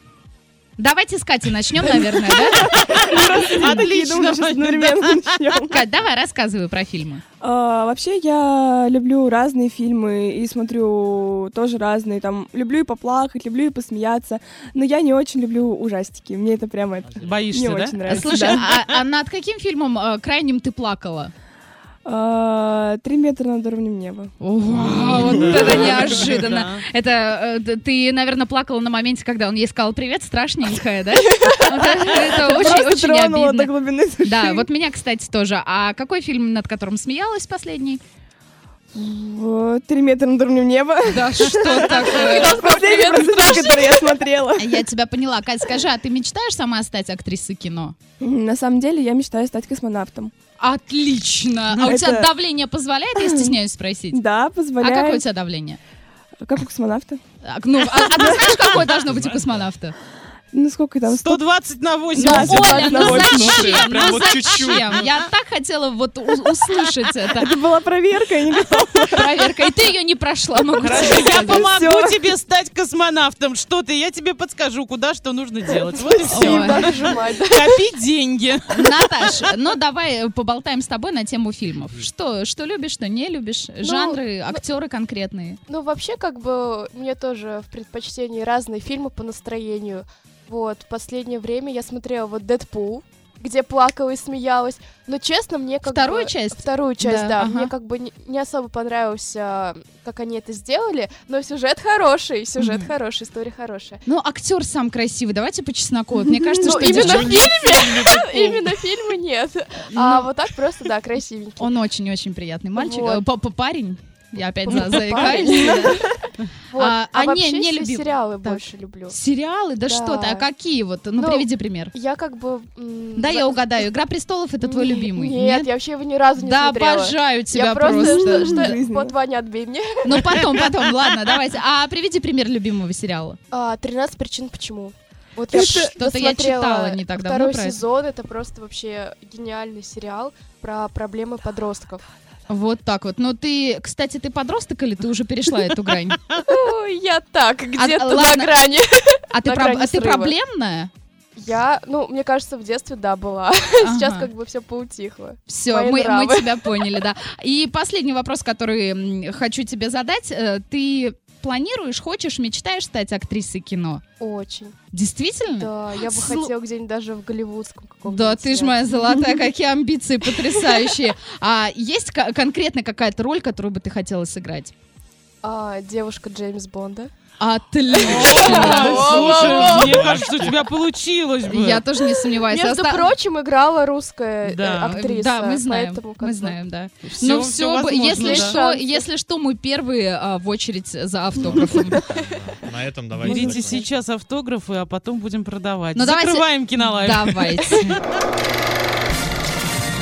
Давайте с Катей начнем, наверное, да? ну, Ну, Отлично. Сейчас одновременно начнем. Кать, давай рассказывай про фильмы. А, Вообще я люблю разные фильмы и смотрю тоже разные. Там люблю и поплакать, люблю и посмеяться, но я не очень люблю ужастики. Мне это прямо это не Боишься, да? очень нравится. Слушай, да. а, а над каким фильмом э, крайним ты плакала? А, Три метра над уровнем неба. Вау, вот это неожиданно. Да. Это э, д- ты, наверное, плакала на моменте, когда он ей сказал «Привет, страшненькая», да? Вот Это это очень, Просто очень тронула до обидно. глубины души. Да, вот меня, кстати, тоже. А какой фильм, над которым смеялась последний? В- Три метра над уровнем неба. Да что такое? Это последний просто фильм, который я смотрела. Я тебя поняла. Кать, скажи, а ты мечтаешь сама стать актрисой кино? М, На самом деле я мечтаю стать космонавтом. Отлично. А у Это- тебя давление позволяет, я стесняюсь спросить? Да, А какое у позволяет. тебя давление? Как у космонавта? А, Ну, а, а ты знаешь, какое должно быть у космонавта? Ну сколько там? 120 Да, на 80. сто Оля, двадцать на ну восемь. зачем? Прям Ну вот чуть-чуть. зачем? Я так хотела вот у- услышать это. Это была проверка, я не готова. Проверка. И ты ее не прошла, ну могу тебе Я сказать. помогу Всё. тебе стать космонавтом. Что ты? Я тебе подскажу, куда что нужно делать. Вот и все. Спасибо. Копи деньги. Наташ, ну давай э, поболтаем с тобой на тему фильмов. Что, что любишь, что не любишь? Жанры, актеры конкретные. Ну, вообще, как бы, мне тоже в предпочтении разные фильмы по настроению. Вот, в последнее время я смотрела вот «Дэдпул», где плакала и смеялась. Но, честно, мне как Вторую бы- часть? Вторую часть, Да, да. ага. Мне как бы не, не особо понравился, как они это сделали, но сюжет хороший, сюжет Мгм. хороший, история хорошая. Ну, актер сам красивый. Давайте по чесноку. Вот Мне кажется, Ну, что именно девчонки- в фильме! Именно в фильме нет. А Ну. вот так просто, да, красивенький. Он очень-очень приятный мальчик. Э, Вот. па- па- Парень. Я опять за- Парень. заикаюсь. да. Вот. А- а А, не- вообще не все любил. сериалы Так. больше люблю. Сериалы, да Да. что ты, а какие вот? Ну, Ну, приведи пример. Я как бы... м, Да, за- я угадаю. Игра престолов это твой Не- любимый. Нет, я вообще его ни разу не Да, смотрела. обожаю тебя я просто... просто. Что, что- Жизнь. Вот, Ваня, отбей мне. Ну, потом, потом, ладно, давайте. А приведи пример любимого сериала. А, 13 причин почему. Вот я Что-то я досмотрела читала не так давно второй про это. сезон, это просто вообще гениальный сериал про проблемы подростков. Вот так вот. Ну, ты, кстати, ты подросток или ты уже перешла эту грань? Ой, я так, где-то на А, ладно. грани. А ты На проб- грани а ты срыва. проблемная? Я, ну, мне кажется, в детстве, да, была. Сейчас Ага. как бы все поутихло. Все, Мои мы, мы нравы. тебя поняли, да. И последний вопрос, который м, хочу тебе задать. Э, Ты планируешь, хочешь, мечтаешь стать актрисой кино? Очень. Действительно? Да, я бы Слу- хотела где-нибудь даже в голливудском каком-то. Да, ты ж сняться. моя золотая, какие амбиции потрясающие. А есть ко- конкретно какая-то роль, которую бы ты хотела сыграть? А, девушка Джеймс Бонда. Отлично! Слушай, мне кажется, у тебя получилось бы. Я тоже не сомневаюсь. Между Оста- прочим, играла русская э, Да. актриса. Да, мы знаем, поэтому как мы бы- знаем, да. Всё, Ну всё все, возможно, если да. что, если что, мы первые а, в очередь за автографом. На этом давайте. Берите закончим. сейчас автографы, а потом будем продавать. Ну, давайте- Закрываем кинолайф. Давайте.